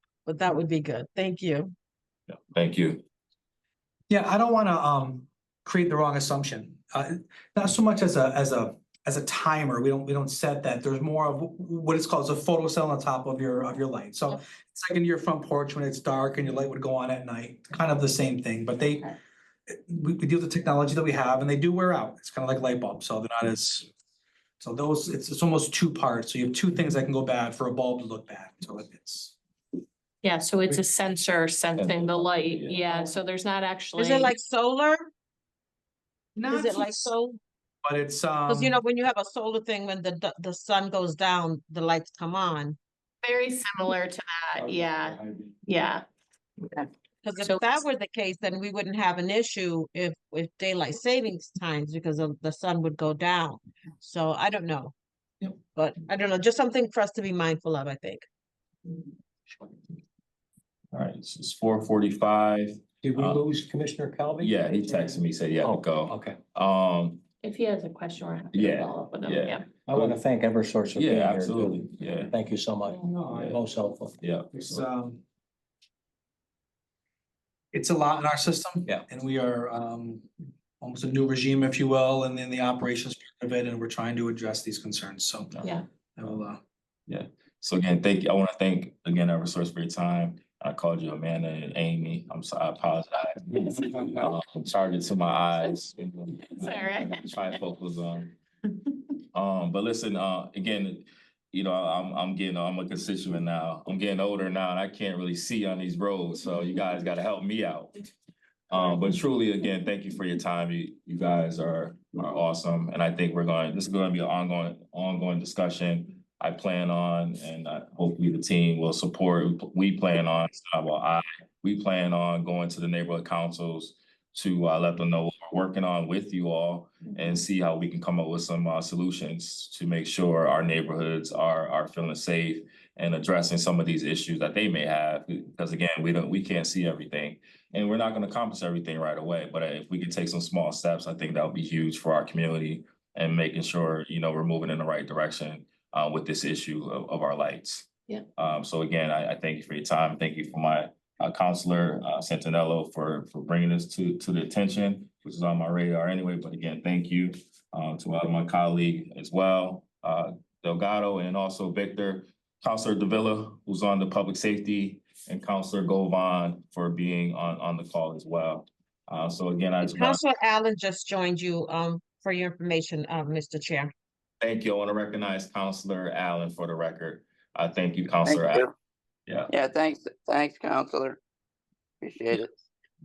But that would be good. Thank you. Thank you. Yeah, I don't want to um create the wrong assumption. Uh, not so much as a as a as a timer. We don't we don't set that. There's more of wh- what it's called is a photo cell on top of your of your light. So it's like in your front porch when it's dark and your light would go on at night. Kind of the same thing, but they Okay. we we deal with the technology that we have and they do wear out. It's kind of like light bulbs, so they're not as so those it's it's almost two parts. So you have two things that can go bad for a bulb to look bad. So it's Yeah, so it's a sensor sensing the light. Yeah. Yeah, so there's not actually. Is it like solar? not Is it so- like so? But it's um. Cause you know, when you have a solar thing, when the, d- the sun goes down, the lights come on. Very similar to Oh, that. Uh, Yeah, yeah. Cause if So that it's- were the case, then we wouldn't have an issue if, if daylight savings times because of the sun would go down. So I don't know. Yep. But I don't know, just something for us to be mindful of, I think. All right, this is four forty-five. Did we Uh, lose Commissioner Calvi? Yeah, he texted me, said, yeah, I'll go. Oh, Okay, Um, If he has a question, we're happy Yeah, to follow up with him. yeah. Yeah. I want to thank Eversource for being yeah, here. too. absolutely. Yeah, Thank you so much, No, I- most helpful. yeah. It's um. It's a lot in our system. Yeah. And we are um almost a new regime, if you will, and then the operations part of it, and we're trying to address these concerns, so. Yeah. I will, uh, So again, thank you. I want to thank again our resource for your time. I called you Amanda and Amy. I'm sorry, I apologize. Uh, I'm charging to my eyes. all right. Try to focus on. Um, but listen, uh, again, you know, I'm, I'm getting, I'm a constituent now. I'm getting older now and I can't really see on these roads, so you guys gotta help me out. Um, but truly, again, thank you for your time. You, you guys are, are awesome. And I think we're going, this is gonna be an ongoing, ongoing discussion. I plan on, and I- hopefully the team will support, we plan on, uh, well, I, we plan on going to the neighborhood councils to, uh, let them know what we're working on with you all and see how we can come up with some uh solutions to make sure our neighborhoods are are feeling safe and addressing some of these issues that they may have, because again, we don't, we can't see everything. And we're not gonna accomplish everything right away, but if we can take some small steps, I think that would be huge for our community and making sure, you know, we're moving in the right direction uh with this issue of of our lights. Yeah. Um, so again, I I thank you for your time. Thank you for my uh counselor uh Santinello for for bringing this to to the attention, which is on my radar anyway, but again, thank you um to all of my colleague as well, uh Delgado and also Victor, Counselor Davila, who's on the public safety and Counselor Govan for being on on the call as well. Uh so again, I just want Counselor Allen just joined you, um, for your information, uh, Mr. Chair. to thank you. I want to recognize Counselor Allen for the record. Uh thank you, Counselor Thank Allen. you. Yeah. Yeah, thanks, thanks, counselor. Appreciate it.